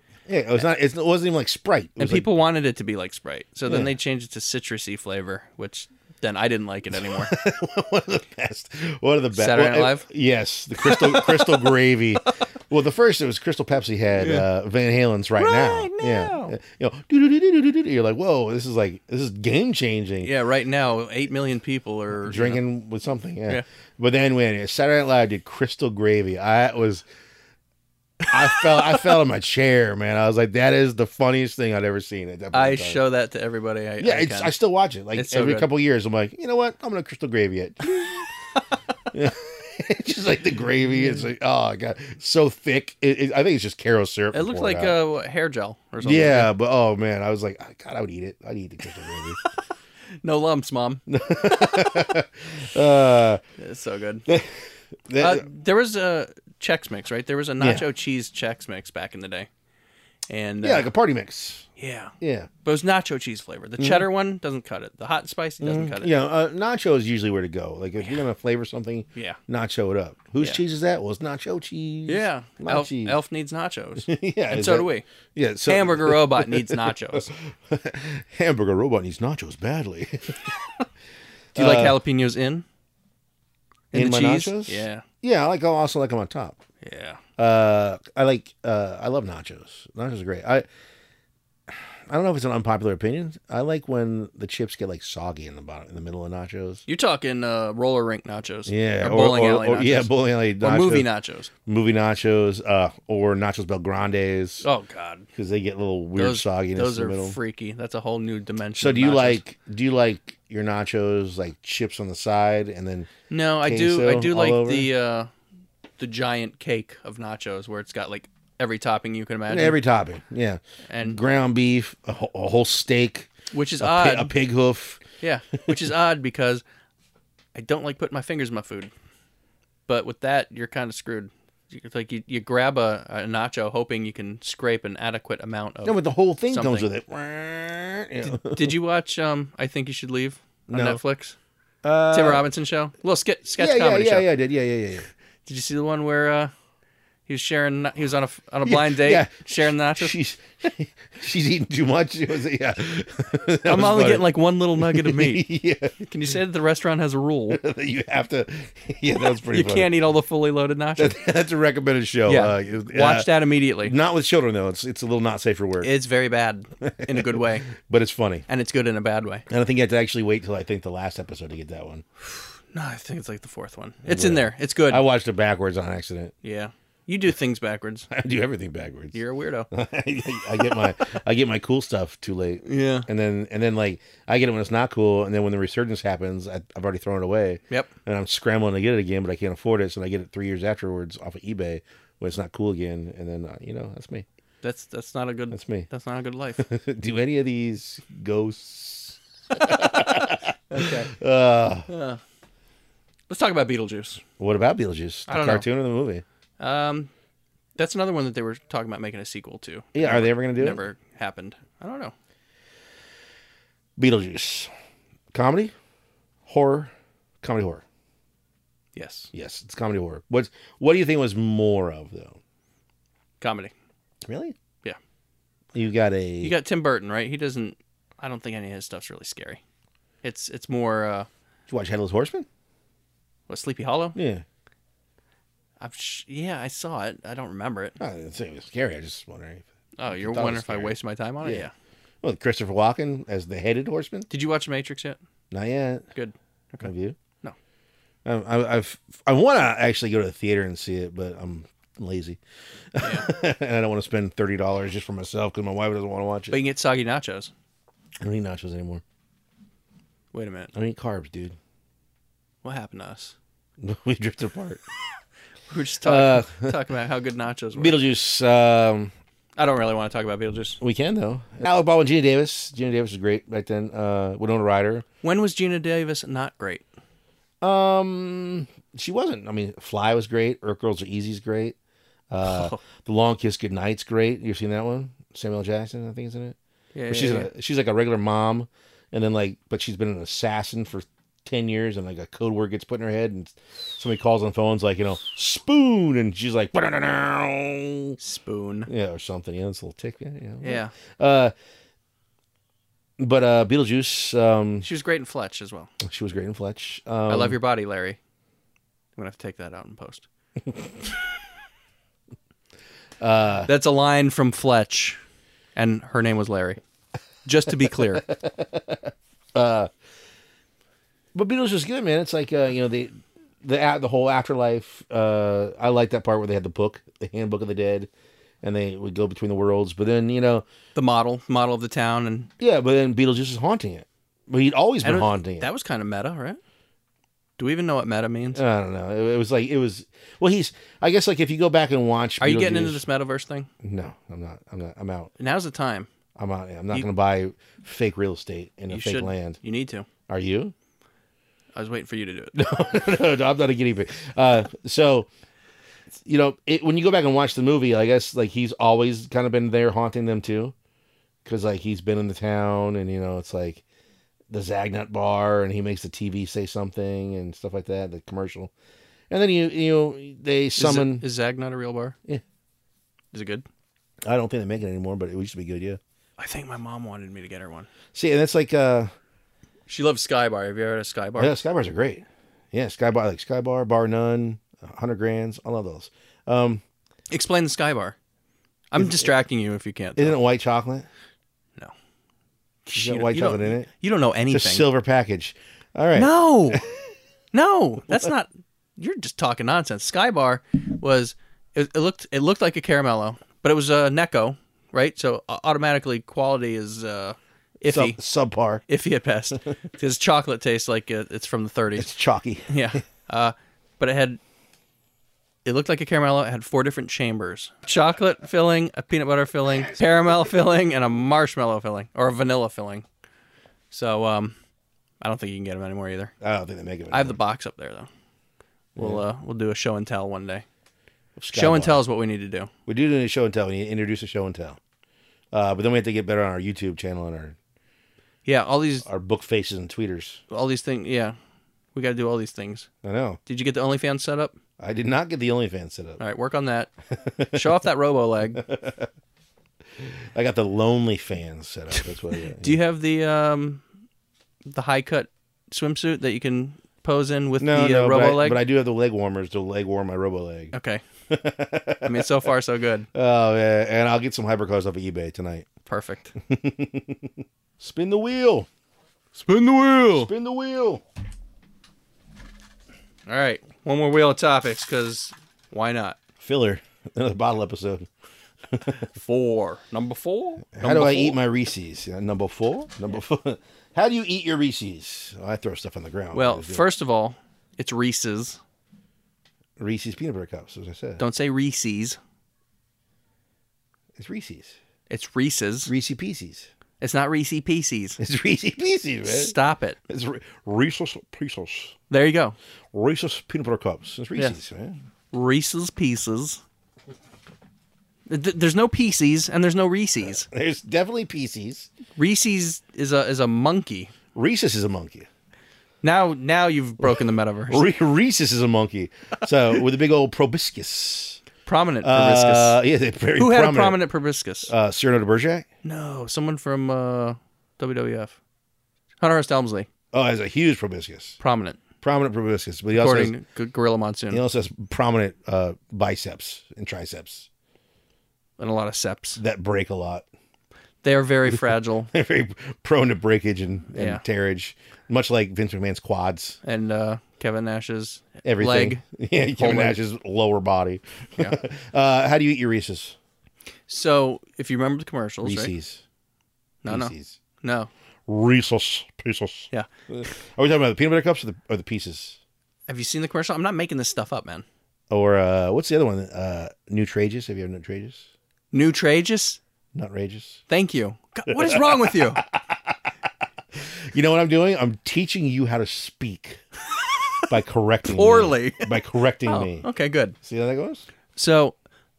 Yeah, it was not. It's, it wasn't even like Sprite. It and was like- people wanted it to be like Sprite. So then Yeah. they changed it to citrusy flavor, which then I didn't like it anymore. one of the best. One of the best. Saturday Night Well, it- Live? yes, the crystal crystal gravy. Well, the first it was Crystal Pepsi had uh, Van Halen's right, Right now. Now. Yeah, you know, doo-doo-doo-doo-doo-doo-doo. you're like, whoa, this is like this is game changing. yeah, right now eight million people are you know, Drinking with something, yeah. Yeah. But then when Saturday Night Live did Crystal Gravy, I was, I fell, I fell in my chair, man. I was like, that is the funniest thing I'd ever seen. At that point I in time. show that to everybody. I, Yeah, I it's, can. I still watch it. Like It's so every good. couple years, I'm like, you know what? I'm gonna crystal gravy it. Yeah. It's just like the gravy is like, oh god, so thick. It, it- I think it's just caro syrup. it looked poured like out. uh, what, hair gel or something. yeah, but oh man, I was like, oh, God, I would eat it. I'd eat the crystal gravy. no lumps, mom. uh, It's so good. Uh, that, there was a Chex Mix, right? There was a nacho cheese Chex Mix back in the day, and yeah, uh, like a Mm-hmm. party mix. yeah, Yeah, but it was nacho cheese flavor. The cheddar one doesn't cut it. The hot and spicy doesn't cut it. you know, uh, nacho is usually where to go. Like if you're gonna flavor something, Yeah. nacho it up. Whose Yeah. cheese is that? Well, it's nacho cheese. Yeah, my Elf, cheese. Elf needs nachos, yeah, and is so that- do we. Yeah, so Hamburger Robot needs nachos. hamburger robot needs nachos badly. Do you like jalapenos in? Uh, in the my cheese? nachos? Yeah, Yeah, I like I also like them on top. yeah. Uh, I like uh, I love nachos. Nachos are great. I I don't know if it's an unpopular opinion. I like when the chips get like soggy in the bottom in the middle of nachos. You're talking uh, roller rink nachos. Yeah, or bowling alley nachos. yeah, bowling alley or nachos, movie nachos. movie nachos, uh, or nachos Belgrandes Oh God, because they get a little weird those sogginess those in are the middle. freaky. That's a whole new dimension. so of do you nachos. like do you like your nachos like chips on the side and then No, I do. I queso do all like over? the uh, the giant cake of nachos, where it's got like every topping you can imagine, every topping? Yeah, and Uh, ground beef, a, whole- a whole steak, which is pi- odd. a pig hoof. yeah, which is odd because I don't like putting my fingers in my food, but with that you're kind of screwed. It's like you, you grab a, a nacho hoping you can scrape an adequate amount of. No, but the whole thing comes Something. with it. You know. Did you watch? Um, I think you should leave on No. Netflix. Uh, Tim Robinson show, little skit, sketch yeah, yeah, comedy yeah, show. yeah, I did. Yeah, yeah, yeah, yeah. Did you see the one where uh, he was sharing? He was on a on a blind date, yeah. sharing nachos. She's she's eating too much. It was- yeah, That I'm was only funny. getting like one little nugget of meat. yeah. Can you say that the restaurant has a rule? You have to. Yeah, that was pretty. You funny. can't eat all the fully loaded nachos. That's a recommended show. Yeah. Uh, Watch that immediately. Not with children though. It's it's a little not safe for work, It's very bad in a good way, but it's funny. and it's good in a bad way. And I think you have to actually wait till I think the last episode to get that one. No, I think it's like the fourth one. It's in there. It's good. I watched it backwards on accident. Yeah. You do things backwards. I do everything backwards. You're a weirdo. I get my I get my cool stuff too late. Yeah. and then and then like I get it when it's not cool, and then when the resurgence happens, I, I've already thrown it away. Yep. And I'm scrambling to get it again, but I can't afford it, so I get it three years afterwards off of eBay when it's not cool again, and then uh, you know that's me. That's that's not a good. That's me. That's not a good life. Do any of these ghosts? Okay. Uh, Uh, let's talk about Beetlejuice. what about Beetlejuice? The I don't know. cartoon or the movie? Um, that's another one that they were talking about making a sequel to. Yeah, are they ever gonna do Never happened. I don't know. it? Beetlejuice, comedy, horror, comedy horror. Yes. Yes, it's comedy horror. What's what do you think was more of though? Comedy. Really? Yeah. You got a You got Tim Burton, right? He doesn't. I don't think any of his stuff's really scary. It's it's more uh, did you watch Headless Horseman? what Sleepy Hollow. Yeah. I've sh- yeah, I saw it. I don't remember it. I didn't think it Oh, was scary. I was just wondering. If... Oh, you're thought it wondering was if I scary. wasted my time on it? Yeah. Yeah. Well, Christopher Walken as the headed horseman? Did you watch Matrix yet? Not yet. Good. Okay. Have you? No. I, I, I've I want to actually go to the theater and see it, but I'm lazy, and I don't want to spend thirty dollars just for myself because my wife doesn't want to watch it. But you can get soggy nachos. I don't eat nachos anymore. Wait a minute. I don't eat carbs, dude. What happened to us? we drifted apart. We were just talking, Uh. talking about how good nachos were. Beetlejuice. Um, I don't really want to talk about Beetlejuice. we can though. Alec Baldwin, Gina Davis. Gina Davis was great back then. Uh, Winona Ryder. When was Gina Davis not great? Um, she wasn't. I mean, Fly was great. Earth Girls Are Easy's great. Uh, The Long Kiss Goodnight's great. You've seen that one? Samuel L. Jackson, I think, is in it. Yeah, But yeah, she's yeah. A, she's like a regular mom, and then like, but she's been an assassin for ten years, and like a code word gets put in her head, and somebody calls on the phones like you know spoon, and she's like "Ba-da-da-da." spoon. yeah or something, you know, this little tick, you know. Yeah, Uh, but uh, Beetlejuice, um, she was great in Fletch as well. she was great in Fletch. Um, I love your body, Larry. I'm gonna have to take that out and post. Uh, That's a line from Fletch, and her name was Larry. Just to be clear, But Beatles was good, man. It's like uh, you know the the a- the whole afterlife. Uh, I like that part where they had the book, the handbook of the dead, and they would go between the worlds. But then you know, the model, model of the town, and yeah. But then Beetlejuice is haunting it. But he'd always I been don't- haunting it. That was kind of meta, right? Do we even know what meta means? I don't know. It, it was like it was. Well, he's. I guess like if you go back and watch. Are you getting into Beetlejuice- this metaverse thing? No, I'm not. I'm not. I'm out. Now's the time. I'm out. I'm not You- going to buy fake real estate in a You fake should. land. You need to. Are you? I was waiting for you to do it. no, no, I'm not a guinea pig. Uh, so, you know, it, when you go back and watch the movie, I guess like he's always kind of been there haunting them too, because like he's been in the town, and you know, it's like the Zagnut bar, and he makes the TV say something and stuff like that, the commercial, and then you you know they summon. Is, it, is Zag not a real bar? Yeah. Is it good? I don't think they make it anymore, but it used to be good. Yeah. I think my mom wanted me to get her one. See, and that's like uh, She loves Sky Bar. Have you ever had a Sky Bar? yeah, sky bars are great. Yeah, sky bar like sky bar, bar none, hundred grands, I love those. Um, Explain the Sky Bar. I'm distracting you if you can't. isn't it white chocolate? Is You that don't- white you don't- chocolate in it? You don't know anything. Just silver package. All right. No, no, that's not. You're just talking nonsense. Skybar was it, it looked it looked like a caramello, but it was a Necco, right? So uh, automatically quality is uh, Sub, iffy, subpar. iffy at best, because chocolate tastes like it, it's from the 30s. It's chalky. Yeah. Uh, but it had, it looked like a caramello. It had four different chambers chocolate filling, a peanut butter filling, caramel filling, and a marshmallow filling or a vanilla filling. So um, I don't think you can get them anymore either. I don't think they make it. I have the box up there though. We'll uh, we'll do a show and tell one day. Sky show and bar. tell is what we need to do. We do need a show and tell. We need to introduce a show and tell. Uh, but then we have to get better on our YouTube channel and our, Yeah, all these our book faces and tweeters. all these things. Yeah, we got to do all these things. I know. Did you get the OnlyFans set up? I did not get the OnlyFans set up. All right, work on that. Show off that robo leg. I got the Lonely Fans set up. That's what I got. Do you have the um the high cut swimsuit that you can pose in with no, the no, uh, but, robo I, leg? but I do have the leg warmers to leg warm my robo leg. Okay. I mean, so far so good. Oh, yeah. And I'll get some hypercars off of eBay tonight. Perfect. Spin the wheel. Spin the wheel. Spin the wheel. All right, one more wheel of topics because why not? Filler. Another bottle episode. Four. Number four. How Number do I four? eat my Reese's? Yeah, Number four? Number four. How do you eat your Reese's? Oh, I throw stuff on the ground. Well, That's it. first of all, it's Reese's. Reese's peanut butter cups, as I said. Don't say Reese's. It's Reese's. It's Reese's. Reese Pieces. It's not Reese Pieces. It's Reese Pieces, man. Stop it. It's Re- Reese's Pieces. There you go. Reese's peanut butter cups. It's Reese's, man. Reese's Pieces. Th- There's no Pieces and there's no Reese's. There's definitely Pieces. Reese's is a is a monkey. Reese's is a monkey. Now now you've broken the metaverse. Re- Reese's is a monkey. So, with a big old proboscis. Prominent proboscis. Uh, yeah, they're very Who had prominent. a prominent proboscis? Uh, Cyrano de Bergerac? no, someone from uh, WWF. Hunter S. Elmsley. Oh, has a huge proboscis. Prominent, Prominent proboscis. But he also has according to G- Gorilla Monsoon, He also has prominent uh, biceps and triceps and a lot of seps. that break a lot. They are very fragile. They're very prone to breakage and, and Yeah. tearage, much like Vince McMahon's quads. and uh, Kevin Nash's Everything. leg. Yeah, Whole Kevin leg. Nash's lower body. Yeah. uh, how do you eat your Reese's? So if you remember the commercials, right? Reese's. No, no, Reese's. no. Reese's. Pieces. Yeah. Are we talking about the peanut butter cups or the, or the pieces? Have you seen the commercial? I'm not making this stuff up, man. Or uh, what's the other one? Uh, Nutrageous. Have you ever Nutrageous? Nutrageous. Nutrageous. Thank you. God, what is wrong with you? You know what I'm doing? I'm teaching you how to speak. by correcting me. Poorly. Oh. by correcting me. Okay, good. See how that goes? So,